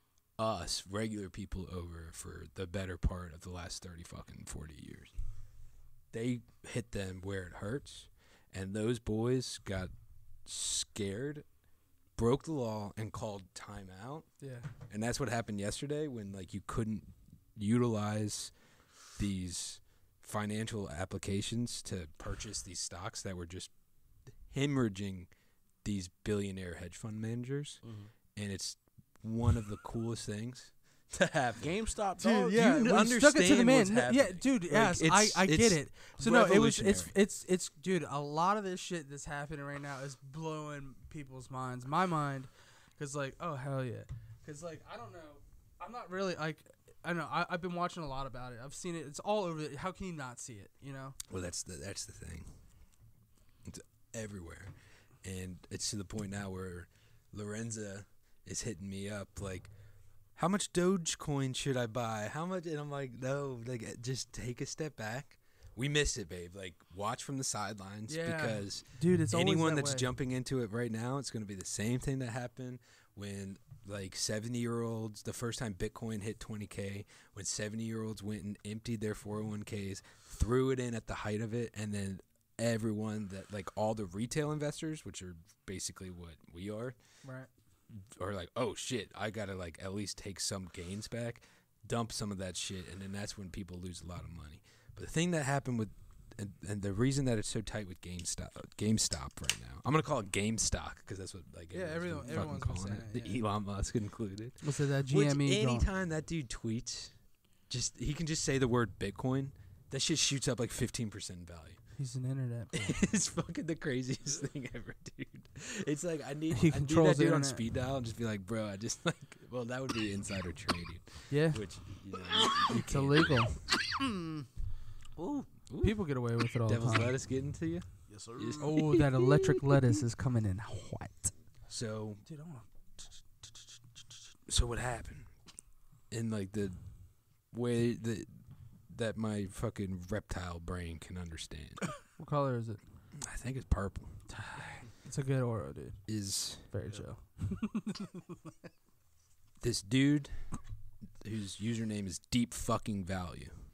us regular people over for the better part of the last 30 fucking 40 years. They hit them where it hurts and those boys got scared broke the law and called timeout. Yeah. And that's what happened yesterday when like you couldn't utilize these financial applications to purchase these stocks that were just hemorrhaging these billionaire hedge fund managers. And it's one of the coolest things to happen. GameStop, Dude, dog. yeah, you when Oh, you stuck it to the understand man. what's No, yeah, happening. dude, Like, yes, I, it's- I get it's it. So no, it was it's revolutionary. it's it's dude, a lot of this shit that's happening right now is blowing people's minds. My mind cuz like, oh hell yeah. Cuz like I don't know. I'm not really like I don't know. I, I've been watching a lot about it. I've seen it. It's all over. The, how can you not see it? You know. Well, that's the that's the thing. It's everywhere, and it's to the point now where Lorenza is hitting me up like, how much Dogecoin should I buy? How much? And I'm like, no, like uh, just take a step back. We miss it, babe. Like watch from the sidelines Yeah. because dude. It's always anyone that that's way. jumping into it right now, it's going to be the same thing that happened when like 70 year olds the first time bitcoin hit 20k when 70 year olds went and emptied their 401ks threw it in at the height of it and then everyone that like all the retail investors which are basically what we are right? or like, oh shit, I gotta like at least take some gains back, dump some of that shit, and then that's when people lose a lot of money. But the thing that happened with and, and the reason that it's so tight with GameStop, GameStop right now, I'm gonna call it GameStop because that's what like Yeah, everyone's been everyone- fucking everyone's been calling it. saying it, The Elon Musk included. What's it, that E Which GME? gone. anytime that dude tweets, just he can just say the word Bitcoin, that shit shoots up like 15 percent value. He's an internet. it's fucking the craziest thing ever, dude. It's like I need, He I need controls that the dude on internet. speed dial and just be like, bro, I just like, well, that would be insider trading, yeah, which you know, you it's can't. illegal. Ooh. Ooh, People get away with it all the Devil's time. lettuce getting to you. Yes, sir. Yes. Oh, that electric lettuce is coming in white. So, Dude, I want so what happened? In like the way that that my fucking reptile brain can understand, What color is it? I think it's purple. It's a good Oro, dude. Is Very chill. this dude whose username is deep fucking value